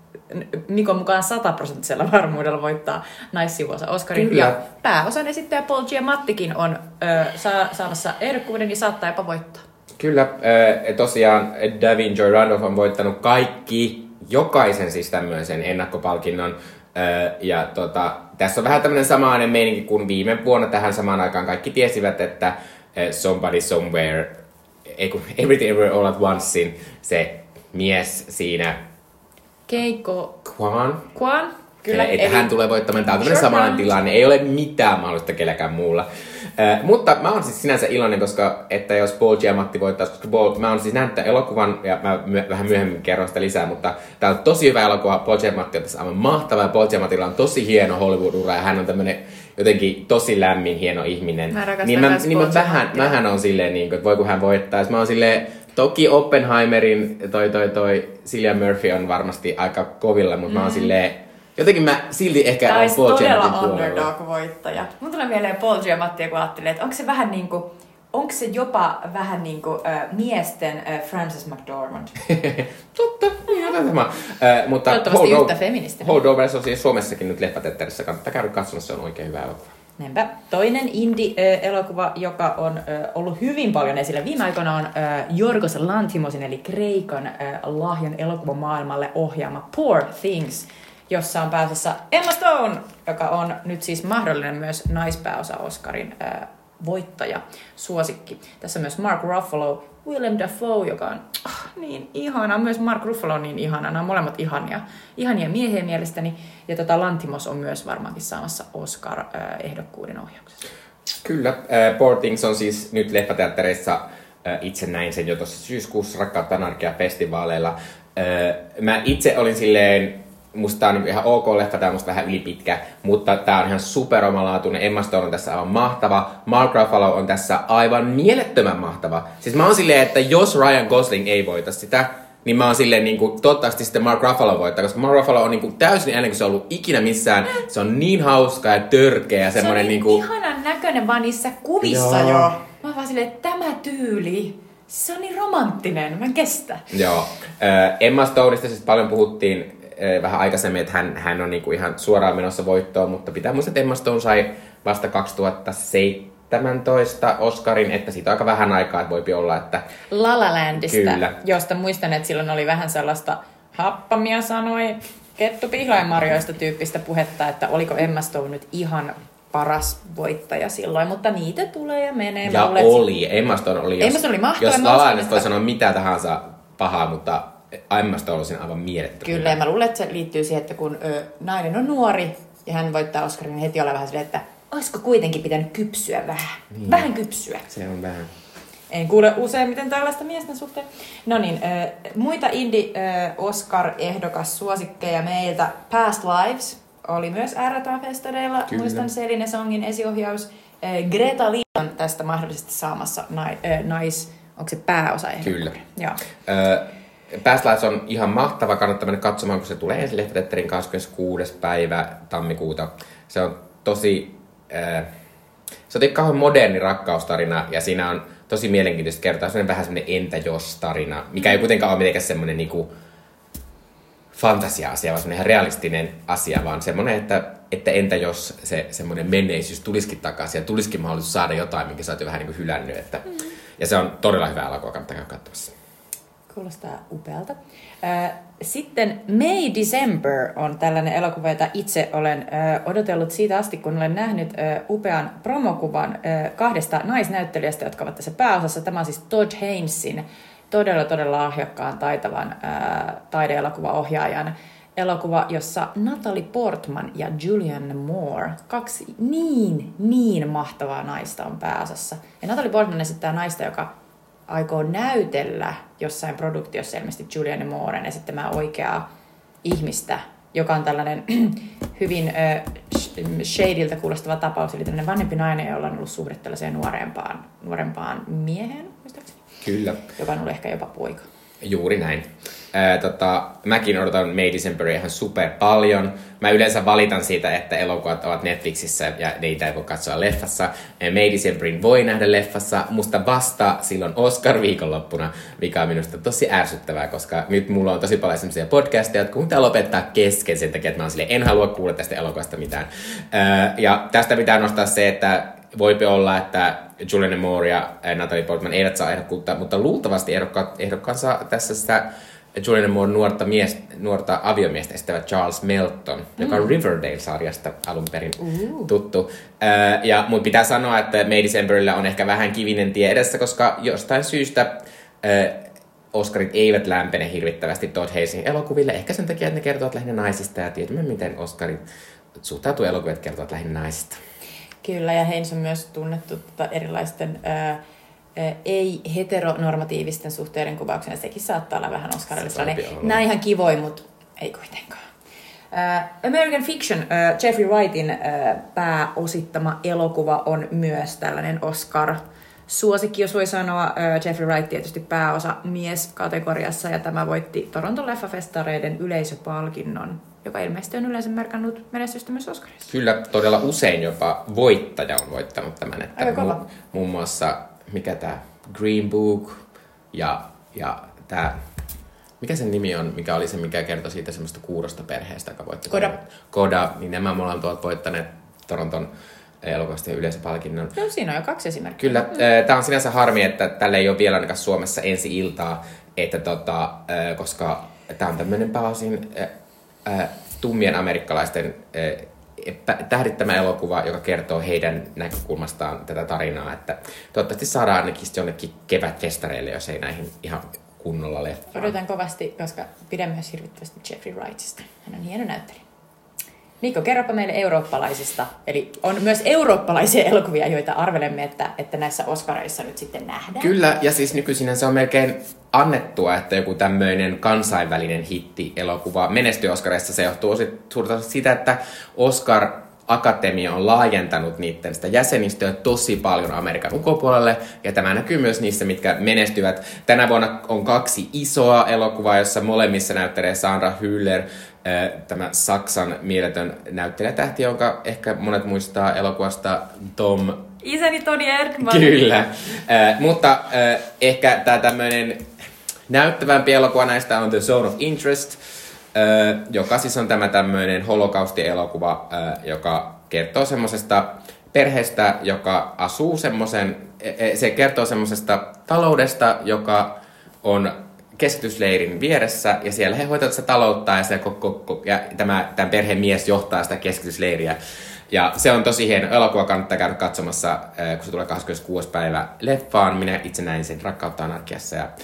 Mikon mukaan sataprosenttisella varmuudella voittaa naissivuosa Oscarin. Kyllä. Ja pääosan esittäjä Paul Giamattikin on ö, saa, saamassa ehdokkuuden ja saattaa jopa voittaa. Kyllä, äh, tosiaan Davin Joy Randolph on voittanut kaikki, jokaisen siis tämmöisen ennakkopalkinnon. Äh, ja tota, tässä on vähän tämmöinen samainen meininki kuin viime vuonna tähän samaan aikaan kaikki tiesivät, että Somebody Somewhere, ei kun Everything Everywhere All at Oncein se mies siinä, Keiko Kwan, Kwan, Kyllä, että hän tulee voittamaan. Tämä on tämmöinen Sure samanlainen tilanne. Ei ole mitään mahdollista kelläkään muulla. Äh, mutta mä oon siis sinänsä iloinen, koska että jos Paul Giamatti voittaisi, koska Paul, mä oon siis nähnyt tämän elokuvan, ja mä my, vähän myöhemmin kerron sitä lisää, mutta tää on tosi hyvä elokuva. Paul Giamatti on tässä aivan mahtava, ja Paul Giamattilla on tosi hieno Hollywood-ura, ja hän on tämmönen jotenkin tosi lämmin, hieno ihminen. Mä niin mä, niin mä vähän, mähän on silleen, niin kuin, että voi kun hän voittaisi. Mä oon silleen, toki Oppenheimerin toi, toi, toi Cillian Murphy on varmasti aika kovilla, mutta mä oon silleen, jotenkin mä silti ehkä Tämä on olisi Paul todella underdog-voittaja. Mun tulee mieleen Paul Giamatti, kun ajattelee, että onko se vähän niin kuin onko se jopa vähän niin kuin äh, miesten äh, Frances McDormand? Totta, ihan tämä. Äh, mutta Toivottavasti yhtä feministinen. Holdovers on siis Suomessakin nyt leffatetterissä. Kannattaa käydä katsomassa, se on oikein hyvä elokuva. Näinpä. Toinen indie-elokuva, joka on ollut hyvin paljon esillä viime aikoina, on Jorgos Lanthimosin, eli Kreikan lahjan elokuvamaailmalle ohjaama Poor Things, jossa on pääsessä Emma Stone, joka on nyt siis mahdollinen myös naispääosa Oscarin voittaja, suosikki. Tässä on myös Mark Ruffalo, Willem Dafoe, joka on ah, niin ihana, myös Mark Ruffalo on niin ihana, nämä on molemmat ihania, ihania miehiä mielestäni, ja tota Lantimos on myös varmaankin saamassa Oscar-ehdokkuuden ohjauksessa. Kyllä, äh, Poor Things on siis nyt leffateattereissa, äh, itse näin sen jo tuossa syyskuussa Rakkautta anarkia-festivaaleilla. Äh, mä itse olin silleen musta tää on ihan ok leffa, tää on musta vähän ylipitkä, mutta tää on ihan super omalaatuinen. Emma Stone on tässä aivan mahtava. Mark Ruffalo on tässä aivan mielettömän mahtava. Siis mä oon silleen, että jos Ryan Gosling ei voita sitä, niin mä oon silleen niin kuin, toivottavasti sitten Mark Ruffalo voittaa, koska Mark Ruffalo on niin kuin, täysin ennen kuin se on ollut ikinä missään. Se on niin hauska ja törkeä ja semmoinen se niin kuin... ihanan näköinen vaan niissä kuvissa Joo. jo. Mä oon vaan silleen, että tämä tyyli, se on niin romanttinen, mä en kestä. Joo. Emma Stoneista siis paljon puhuttiin vähän aikaisemmin, että hän, hän on niinku ihan suoraan menossa voittoon, mutta pitää muistaa, että Emma Stone sai vasta 2017 Oscarin, että siitä on aika vähän aikaa, että voipi olla, että... La La Landista, Kyllä. josta muistan, että silloin oli vähän sellaista happamia sanoi Kettu Pihlainmarjoista tyyppistä puhetta, että oliko Emma Stone nyt ihan paras voittaja silloin, mutta niitä tulee ja menee. Ja oli, Emma Stone oli, jos, Emma Stone oli mahtava. Jos La La voi sanoa mitä tahansa pahaa, mutta Emmasta olisin aivan mielettömän Kyllä, ja mä luulen, että se liittyy siihen, että kun ö, nainen on nuori ja hän voittaa Oscarin, niin heti olla vähän silleen, että olisiko kuitenkin pitänyt kypsyä vähän. Niin. Vähän kypsyä. Se on vähän. En kuule useimmiten tällaista miesten suhteen. No niin, ö, muita Indie-Oscar-ehdokas suosikkeja meiltä. Past Lives oli myös RTA-festareilla. Muistan Celine Songin esiohjaus. Greta Lee on tästä mahdollisesti saamassa nais, nais onko se pääosa Kyllä. Joo. Ö, Past Lives on ihan mahtava, kannattaa mennä katsomaan, kun se tulee ensi Leftetterin 26. päivä tammikuuta. Se on tosi... Äh, se on kauhean moderni rakkaustarina ja siinä on tosi mielenkiintoista kertaa. Se on vähän semmoinen entä jos tarina, mikä ei kuitenkaan ole mitenkään semmoinen niinku fantasia-asia, vaan semmoinen ihan realistinen asia, vaan semmoinen, että, että entä jos se semmoinen menneisyys tulisikin takaisin ja tulisikin mahdollisuus saada jotain, minkä sä oot jo vähän niin kuin hylännyt. Että, mm. Ja se on todella hyvä elokuva, kannattaa käydä katsomassa. Kuulostaa upealta. Sitten May December on tällainen elokuva, jota itse olen odotellut siitä asti, kun olen nähnyt upean promokuvan kahdesta naisnäyttelijästä, jotka ovat tässä pääosassa. Tämä on siis Todd Haynesin todella, todella lahjakkaan, taitavan taideelokuvaohjaajan elokuva, jossa Natalie Portman ja Julianne Moore, kaksi niin, niin mahtavaa naista on pääosassa. Ja Natalie Portman esittää naista, joka aikoo näytellä jossain produktiossa ilmeisesti Julianne Mooren esittämää oikeaa ihmistä, joka on tällainen hyvin äh, shadiltä kuulostava tapaus, eli tämmöinen vanhempi nainen, jolla on ollut suhde tällaiseen nuorempaan, nuorempaan mieheen, muistaakseni. Kyllä. Joka on ollut ehkä jopa poika. Juuri näin. Ää, tota, mäkin odotan May Decemberia ihan super paljon. Mä yleensä valitan siitä, että elokuvat ovat Netflixissä ja niitä ei voi katsoa leffassa. May Decemberin voi nähdä leffassa, musta vasta silloin Oscar-viikonloppuna, mikä on minusta tosi ärsyttävää, koska nyt mulla on tosi paljon sellaisia podcasteja, jotka pitää lopettaa kesken sen takia, että mä oon silleen, en halua kuulla tästä elokuvasta mitään. Ää, ja tästä pitää nostaa se, että voipi olla, että Julianne Moore ja Natalie Portman eivät saa ehdokkuutta, mutta luultavasti ehdokkaansa tässä sitä Julianne Moore nuorta, mies, nuorta aviomiestä estävä Charles Melton, mm. joka on mm. Riverdale-sarjasta alun perin uh. tuttu. Ja mun pitää sanoa, että May Decemberillä on ehkä vähän kivinen tie edessä, koska jostain syystä Oscarit eivät lämpene hirvittävästi Todd Hayesin elokuville. Ehkä sen takia, että ne kertovat lähinnä naisista ja tiedämme, miten Oscarit suhtautuu elokuvat kertovat lähinnä naisista. Kyllä, ja Haynes on myös tunnettu tota erilaisten... Äh, ei-heteronormatiivisten suhteiden kuvauksena. Sekin saattaa olla vähän Oscarille Nämä ihan kivoi, mutta ei kuitenkaan. American Fiction, Jeffrey Wrightin pääosittama elokuva on myös tällainen Oscar suosikki, jos voi sanoa. Jeffrey Wright tietysti pääosa mies-kategoriassa ja tämä voitti Toronton leffafestareiden yleisöpalkinnon, joka ilmeisesti on yleensä merkannut menestystä myös Oscarissa. Kyllä, todella usein jopa voittaja on voittanut tämän. Että mu- muun muassa mikä tämä Green Book ja, ja tämä mikä sen nimi on, mikä oli se, mikä kertoi siitä semmoista kuurosta perheestä, joka voitti Koda. Koda, niin nämä me ollaan tuolta voittaneet Toronton elokuvasta yleisöpalkinnon. No siinä on jo kaksi esimerkkiä. Kyllä, mm. tämä on sinänsä harmi, että tälle ei ole vielä ainakaan Suomessa ensi iltaa, että tota, äh, koska tämä on tämmöinen pääosin äh, äh, tummien amerikkalaisten äh, tähdittämä elokuva, joka kertoo heidän näkökulmastaan tätä tarinaa, että toivottavasti saadaan ainakin jonnekin kevätfestareille, jos ei näihin ihan kunnolla leffaan. Odotan kovasti, koska pidän myös hirvittävästi Jeffrey Wrightista. Hän on hieno näyttelijä. Mikko, kerropa meille eurooppalaisista. Eli on myös eurooppalaisia elokuvia, joita arvelemme, että, että näissä Oscareissa nyt sitten nähdään. Kyllä, ja siis nykyisin se on melkein annettua, että joku tämmöinen kansainvälinen hitti-elokuva menestyy Oscareissa. Se johtuu suurta siitä, että Oscar Akatemia on laajentanut niiden sitä jäsenistöä tosi paljon Amerikan ulkopuolelle, ja tämä näkyy myös niissä, mitkä menestyvät. Tänä vuonna on kaksi isoa elokuvaa, jossa molemmissa näyttelee Sandra Hüller, tämä Saksan mieletön näyttelijätähti, jonka ehkä monet muistaa elokuvasta Tom Isäni Toni Erdman. Kyllä, äh, mutta äh, ehkä tämä tämmöinen näyttävämpi elokuva näistä on The Zone of Interest, joka siis on tämä tämmöinen holokaustielokuva, joka kertoo semmoisesta perheestä, joka asuu semmoisen, e, e, se kertoo semmoisesta taloudesta, joka on keskitysleirin vieressä, ja siellä he hoitavat sitä taloutta, ja, se koko, ja tämä, tämän perheen mies johtaa sitä keskitysleiriä. Ja se on tosi hieno elokuva, kannattaa käydä katsomassa, kun se tulee 26. päivä leffaan. Minä itse näin sen Rakkautta anarkiassa, ja